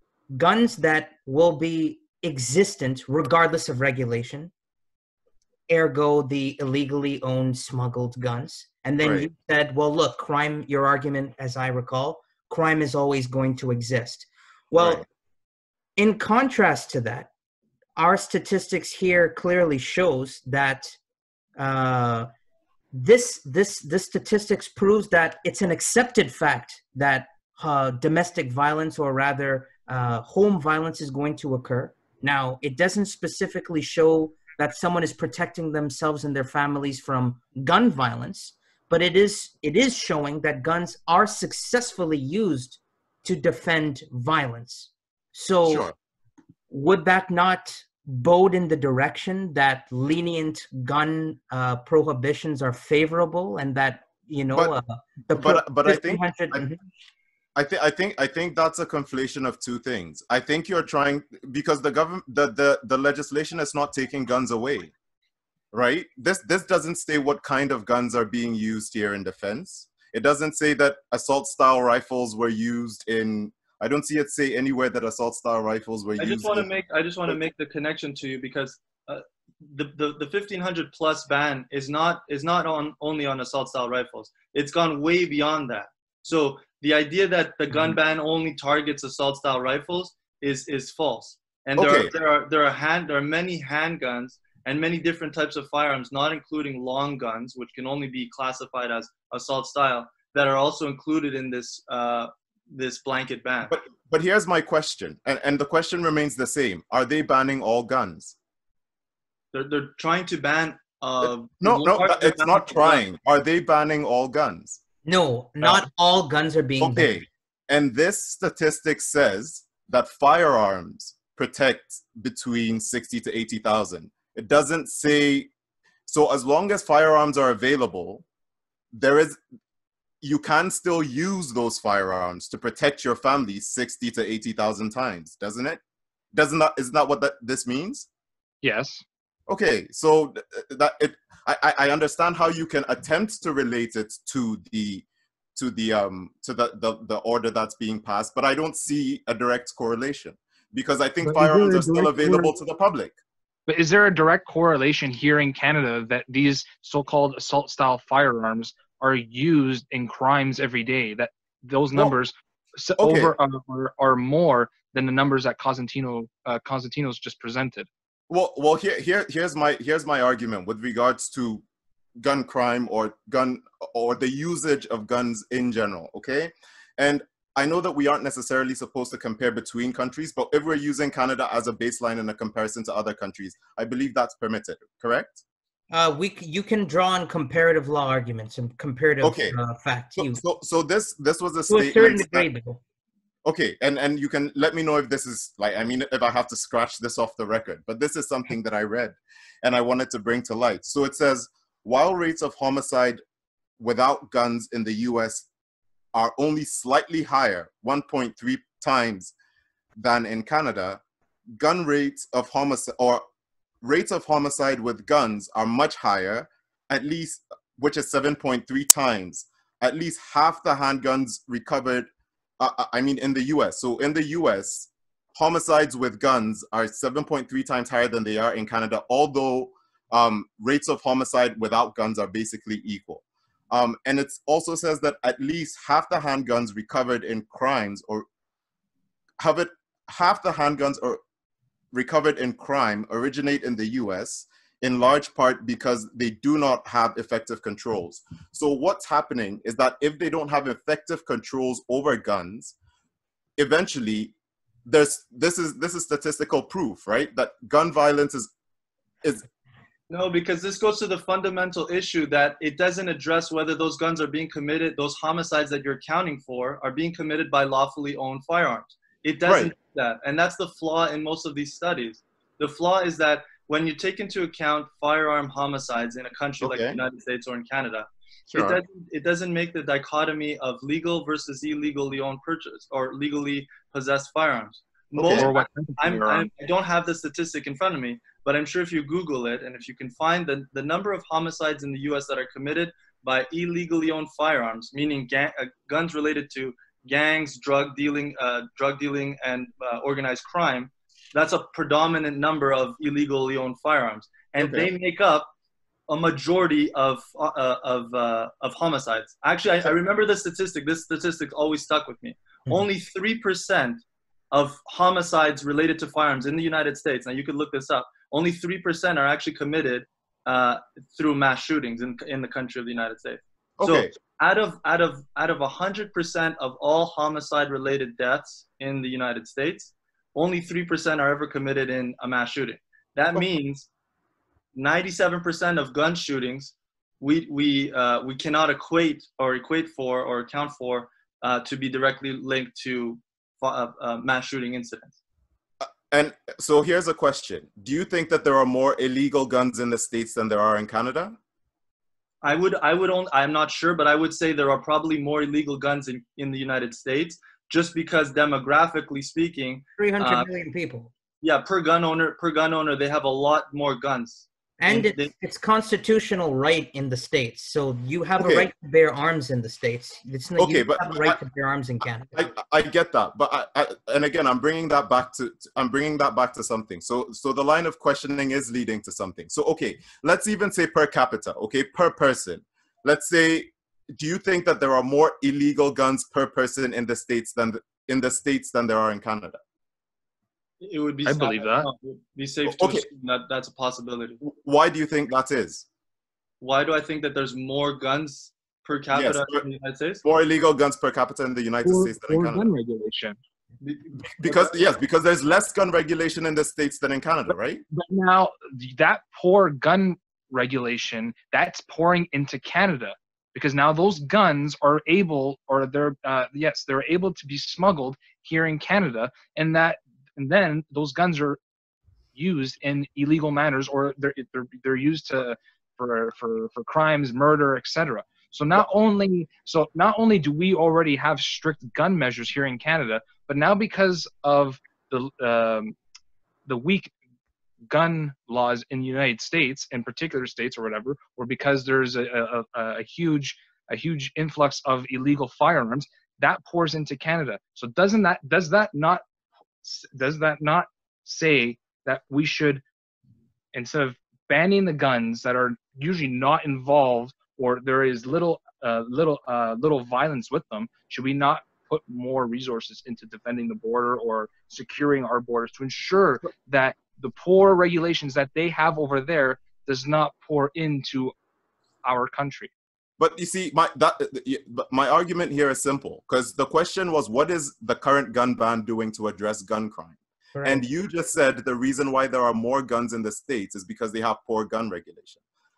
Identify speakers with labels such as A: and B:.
A: guns that will be existent regardless of regulation, ergo the illegally owned smuggled guns. And then right. you said, well, look, crime, your argument, as I recall, crime is always going to exist. Well, right. in contrast to that, our statistics here clearly shows that uh, this this this statistics proves that it's an accepted fact that uh, domestic violence or rather uh, home violence is going to occur. Now, it doesn't specifically show that someone is protecting themselves and their families from gun violence, but it is it is showing that guns are successfully used to defend violence. So sure would that not bode in the direction that lenient gun uh, prohibitions are favorable and that you know but, uh,
B: the but, but I think I, mm-hmm. I think I think I think that's a conflation of two things. I think you're trying because the government the, the the legislation is not taking guns away. Right? This this doesn't say what kind of guns are being used here in defense. It doesn't say that assault style rifles were used in I don't see it say anywhere that assault style rifles were
C: I
B: used.
C: I just want to make I just want to make the connection to you because uh, the, the the 1500 plus ban is not is not on only on assault style rifles. It's gone way beyond that. So the idea that the gun mm-hmm. ban only targets assault style rifles is is false. And there okay. are there are there are hand there are many handguns and many different types of firearms, not including long guns, which can only be classified as assault style, that are also included in this uh, this blanket ban.
B: But but here's my question, and, and the question remains the same: Are they banning all guns?
C: They're they're trying to ban. Uh,
B: no, no, it's not trying. Are they banning all guns?
A: No, not uh, all guns are being. Okay, banned.
B: and this statistic says that firearms protect between sixty to eighty thousand. It doesn't say. So as long as firearms are available, there is you can still use those firearms to protect your family 60 to 80,000 times, doesn't it? Doesn't that, isn't that what that, this means?
D: Yes.
B: Okay, so that it, I, I understand how you can attempt to relate it to the to the um to the, the the order that's being passed, but I don't see a direct correlation because I think but firearms are still available to the public.
D: But is there a direct correlation here in Canada that these so-called assault style firearms are used in crimes every day. That those numbers well, okay. over are, are, more than the numbers that Constantino uh, Constantinos just presented.
B: Well, well, here, here, here's my here's my argument with regards to gun crime or gun or the usage of guns in general. Okay, and I know that we aren't necessarily supposed to compare between countries, but if we're using Canada as a baseline in a comparison to other countries, I believe that's permitted. Correct?
A: Uh, we you can draw on comparative law arguments and comparative okay. uh, facts.
B: So, so, so, this this was a to statement. A certain degree, that, okay, and and you can let me know if this is like I mean if I have to scratch this off the record, but this is something that I read, and I wanted to bring to light. So it says while rates of homicide without guns in the U.S. are only slightly higher, 1.3 times than in Canada, gun rates of homicide or rates of homicide with guns are much higher, at least, which is 7.3 times. At least half the handguns recovered, uh, uh I mean, in the US. So in the US, homicides with guns are 7.3 times higher than they are in Canada, although um, rates of homicide without guns are basically equal. Um, and it also says that at least half the handguns recovered in crimes or have it, half the handguns are recovered in crime originate in the US in large part because they do not have effective controls. So what's happening is that if they don't have effective controls over guns, eventually there's this is this is statistical proof, right? That gun violence is is
C: no, because this goes to the fundamental issue that it doesn't address whether those guns are being committed, those homicides that you're accounting for are being committed by lawfully owned firearms. It doesn't right. do that. And that's the flaw in most of these studies. The flaw is that when you take into account firearm homicides in a country okay. like the United States or in Canada, sure. it, doesn't, it doesn't make the dichotomy of legal versus illegally owned purchase or legally possessed firearms. Most, okay. I'm, I'm, I do not have the statistic in front of me, but I'm sure if you Google it and if you can find the, the number of homicides in the US that are committed by illegally owned firearms, meaning gang, uh, guns related to gangs, drug dealing, uh, drug dealing, and uh, organized crime, that's a predominant number of illegally owned firearms, and okay. they make up a majority of uh, of uh, of homicides. Actually, I, I, remember the statistic. This statistic always stuck with me. Mm-hmm. Only three percent of homicides related to firearms in the United States. Now you could look this up. Only three percent are actually committed uh, through mass shootings in in the country of the United States. Okay. So out of out of out of hundred percent of all homicide related deaths in the United States, only 3% are ever committed in a mass shooting. That means 97% of gun shootings we, we, uh, we cannot equate or equate for or account for uh, to be directly linked to uh, uh mass shooting incidents.
B: Uh, and so here's a question. Do you think that there are more illegal guns in the States than there are in Canada?
C: I would, I would only, I'm not sure, but I would say there are probably more illegal guns in, in the United States just because demographically speaking,
A: three hundred uh, million people.
C: Yeah, per gun owner, per gun owner, they have a lot more guns.
A: And, it's, they, it's constitutional right in the states, so you have okay. a right to bear arms in the states. It's not, okay, you but have a right I, to bear arms in Canada.
B: I, I get that, but I, I, and again, I'm bringing that back to I'm bringing that back to something. So so the line of questioning is leading to something. So okay, let's even say per capita, okay, per person. Let's say do you think that there are more illegal guns per person in the states than in the states than there are in Canada?
C: It would be.
D: I believe that.
C: be safe to okay. assume that that's a possibility.
B: Why do you think that is?
C: Why do I think that there's more guns per capita yes, in the United States?
B: More illegal guns per capita in the United or, States than in Canada.
D: gun regulation.
B: Because yes, because there's less gun regulation in the states than in Canada, right?
D: But now that poor gun regulation that's pouring into Canada because now those guns are able or they're uh, yes they're able to be smuggled here in canada and that and then those guns are used in illegal manners or they're they're, they're used to for for for crimes murder etc so not only so not only do we already have strict gun measures here in canada but now because of the um, the weak gun laws in the United States, in particular states or whatever, or because there's a, a, a huge a huge influx of illegal firearms, that pours into Canada. So doesn't that does that not does that not say that we should instead of banning the guns that are usually not involved or there is little uh, little uh, little violence with them, should we not put more resources into defending the border or securing our borders to ensure that the poor regulations that they have over there does not pour into our country.
B: But you see, my that my argument here is simple because the question was, what is the current gun ban doing to address gun crime? Right. And you just said the reason why there are more guns in the states is because they have poor gun regulation.